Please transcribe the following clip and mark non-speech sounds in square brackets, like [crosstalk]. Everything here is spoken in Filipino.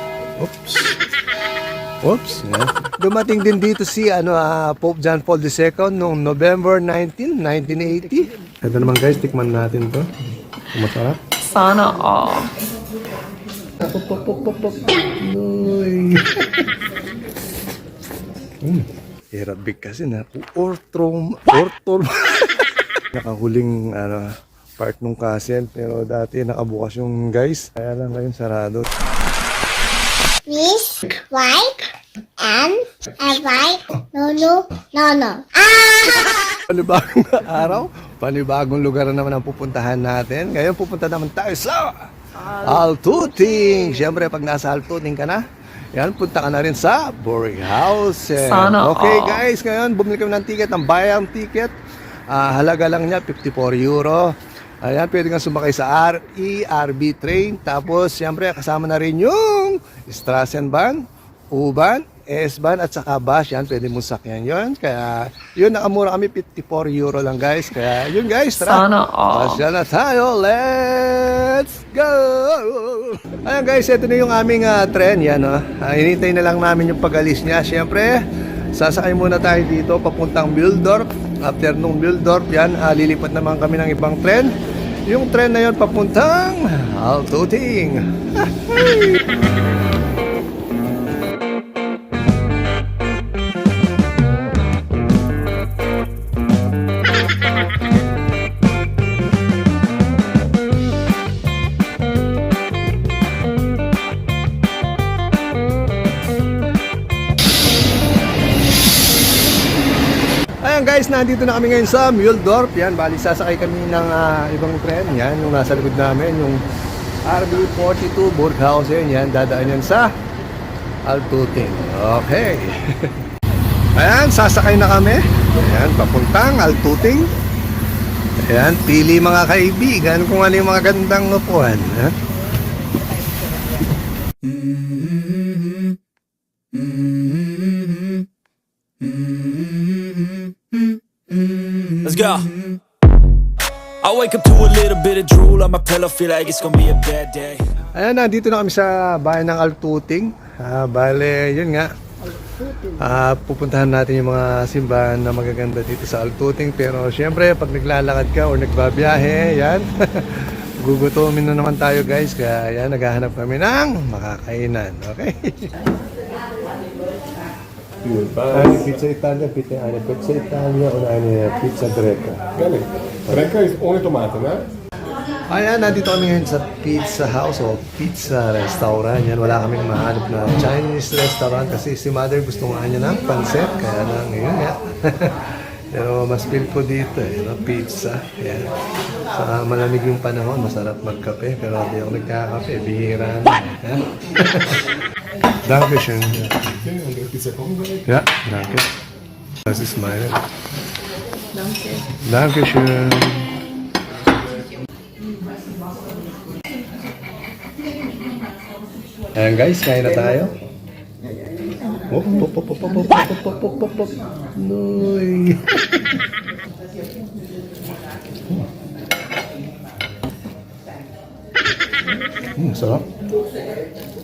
Oops. Oops. Ayan. Dumating din dito si ano, ah, Pope John Paul II noong November 19, 1980. Ito naman guys, tikman natin to. Masarap. Sana all. Pop, pop, pop, pop, pop. Mm. Hirap big kasi na. Ortrom. Ortrom. [laughs] Nakahuling ano, part nung kasem. Pero dati nakabukas yung guys. Kaya lang ngayon sarado. Miss White and a white no no no no. Ah! Panibagong [laughs] araw, panibagong lugar na naman ang pupuntahan natin. Ngayon pupunta naman tayo sa Altuting. Siyempre, pag nasa Altuting ka na, yan, punta ka na rin sa Boring House. Sana Okay all. guys, ngayon bumili kami ng ticket, ng bayang ticket. Ah, halaga lang niya, 54 euro. Ayan, pwede kang sumakay sa RE, RB train. Tapos, siyempre, kasama na rin yung Strassenbahn, U-Bahn, S-Bahn, at saka bus. Yan, pwede mong sakyan yun. Kaya, yun, nakamura kami, 54 euro lang, guys. Kaya, yun, guys, tara. Sana all. Pasya na tayo. Let's go! Ayan, guys, ito na yung aming ah, tren. Yan, oh. Ah, hinintay na lang namin yung pag-alis niya. Siyempre, sasakay muna tayo dito papuntang Wildorf. After nung Wildorf, yan, ah, lilipat naman kami ng ibang tren. Yung tren na yun papuntang Altuting. [laughs] nandito na kami ngayon sa Muhldorf. Yan, bali sasakay kami ng ah, ibang tren. Yan, yung nasa likod namin, yung RB42 Burghausen. Yan, dadaan yan sa Altuting. Okay. [laughs] Ayan, sasakay na kami. Ayan, papuntang Altuting. Ayan, pili mga kaibigan kung ano yung mga gandang upuan. Ha? Wake up to a little bit of drool on my pillow, feel like it's gonna be a bad day. Ayan, nandito na kami sa bayan ng Altuting. Ah, bale, yun nga. Ah, pupuntahan natin yung mga simbahan na magaganda dito sa Altuting. Pero syempre, pag naglalakad ka o nagbabiyahe, yan. [laughs] Gugutomin na naman tayo guys. Kaya yan, naghahanap kami ng makakainan. Okay? [laughs] Ano, pizza Italia, pizza, ano, pizza Italia o ano, pizza Greca. Galing. Greca is ohne tomaten, hè? Ayan, nandito kami ngayon sa Pizza House o Pizza Restaurant. Yan, wala kaming mahanap na Chinese restaurant kasi si mother gusto nga niya ng pancet. Kaya lang, ngayon nga. [laughs] Pero mas feel ko dito eh, no? pizza. Yan. Sa malamig yung panahon, masarap magkape. Pero hindi ako nagkakape, bihira na. [laughs] Dankeschön. Okay, andere pizza kommen gleich. Ja, danke. Das ist meine. Danke. Dankeschön. Ayan guys, kain na tayo. Op, op, op, op, op, op, op, op, op, op, op. Noy. [laughs] Hmm, sarap.